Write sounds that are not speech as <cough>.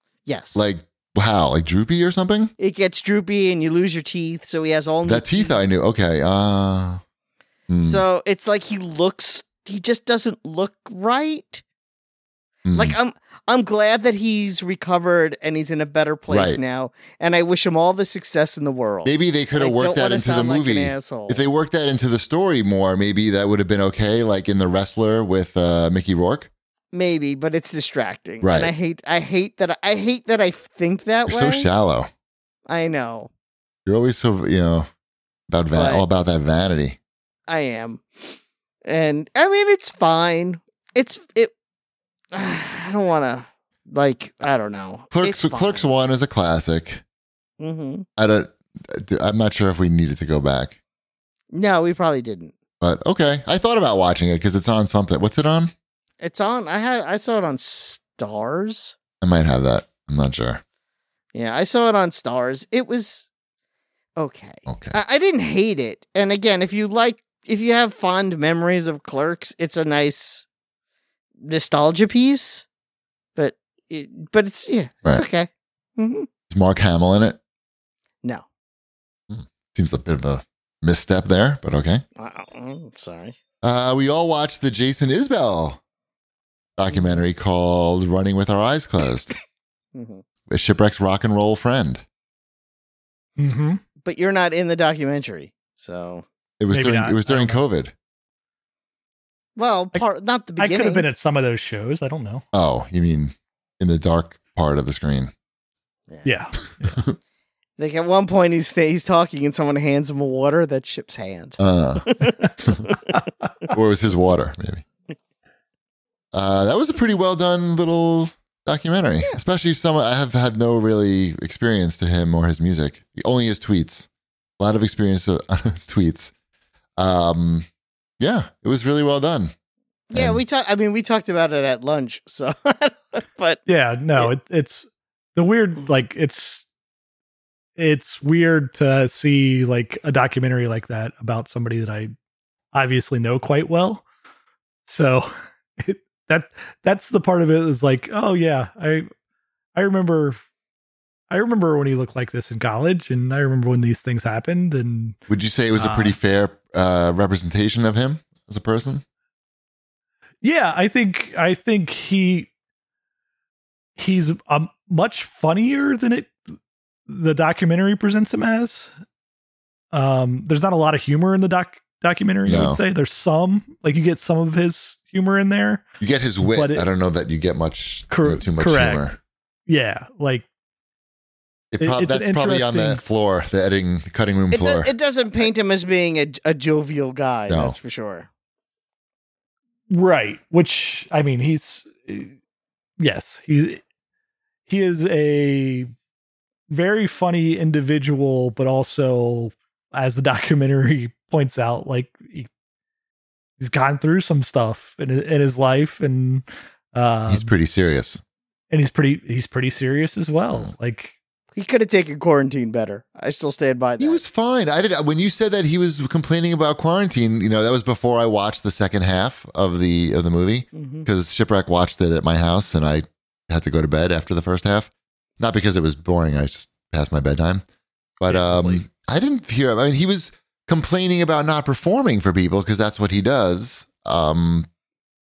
yes, Like how? Like droopy or something? it gets droopy and you lose your teeth. So he has all new That teeth I knew. Okay. Uh, hmm, So it's like he looks. He just doesn't look right. hmm. Like I'm I'm glad that he's recovered and he's in a better place Right. now. And I wish him all the success in the world. maybe they could I have don't worked that wanna into the sound like an movie. asshole. if they worked that into the story more, maybe that would have been okay. Like in the wrestler with uh, Mickey Rourke. maybe, but it's distracting. Right. And I hate I hate that I, I hate that I think that You're way. so shallow. I know. You're always so you know about va- But- all about that vanity. I am. And I mean it's fine. It's it <sighs> I don't wanna like I don't know. Clerks. Clerks one is a classic. Mm-hmm. I don't. I'm not sure if we needed to go back. No, we probably didn't. But okay, I thought about watching it because it's on something. What's it on? It's on I had I saw it on stars. I might have that. I'm not sure. Yeah, I saw it on Stars. It was okay. Okay, I, I didn't hate it. And again, if you like, if you have fond memories of Clerks, it's a nice nostalgia piece. But it, but it's yeah, Right. it's okay. hmm is Mark Hamill in it? No, Seems a bit of a misstep there, but okay. I, am Uh, mm, sorry. Uh, we all watched the Jason Isbell documentary called "Running with Our Eyes Closed: hmm A Shipwreck's Rock and Roll Friend." Mm-hmm. But you're not in the documentary, so It was Maybe during not. it was I during don't know. COVID. well, I- part not the I beginning. could have been at some of those shows. I don't know. Oh, you mean in the dark part of the screen? Yeah. Like at one point, he's he's talking, and someone hands him a water. That ship's hand. <laughs> Uh, or it was his water? Maybe. Uh, that was a pretty well done little documentary. Especially someone I have had no really experience to him or his music. Only his tweets. A lot of experience on <laughs> his tweets. Um, yeah, it was really well done. Yeah, And- we talked. I mean, we talked about it at lunch. So, <laughs> but Yeah, no, Yeah. It, it's the weird like it's it's weird to see like a documentary like that about somebody that I obviously know quite well. So <laughs> it, that that's the part of it is like, oh yeah, I I remember I remember when he looked like this in college and I remember when these things happened and Would you say it was a pretty Uh, fair uh, representation of him as a person? Yeah, I think I think he he's um, much funnier than it the documentary presents him as. Um, there's not a lot of humor in the doc documentary. I No. would say there's some like you get some of his humor in there. You get his wit. But it- I don't know that you get much you Cor- know, too much correct. humor. Yeah, like It It- prob- it's an that's probably on the interesting- floor, the editing, the cutting room it, floor. do- it doesn't paint him as being a, a jovial guy. No. That's for sure. right, which I mean he's yes he's he is a very funny individual, but also, as the <laughs> documentary points out, like he, he's gone through some stuff in in his life, and uh, He's pretty serious. and he's pretty he's pretty serious as well. Like He could have taken quarantine better. I still stand by that. He was fine. I did when you said that he was complaining about quarantine. You know, that was before I watched the second half of the of the movie. Mhm. because Shipwreck watched it at my house and I had to go to bed after the first half. Not because it was boring, I was just past my bedtime. But Yeah, it's um, late. I didn't hear him. I mean, he was complaining about not performing for people because that's what he does. Um,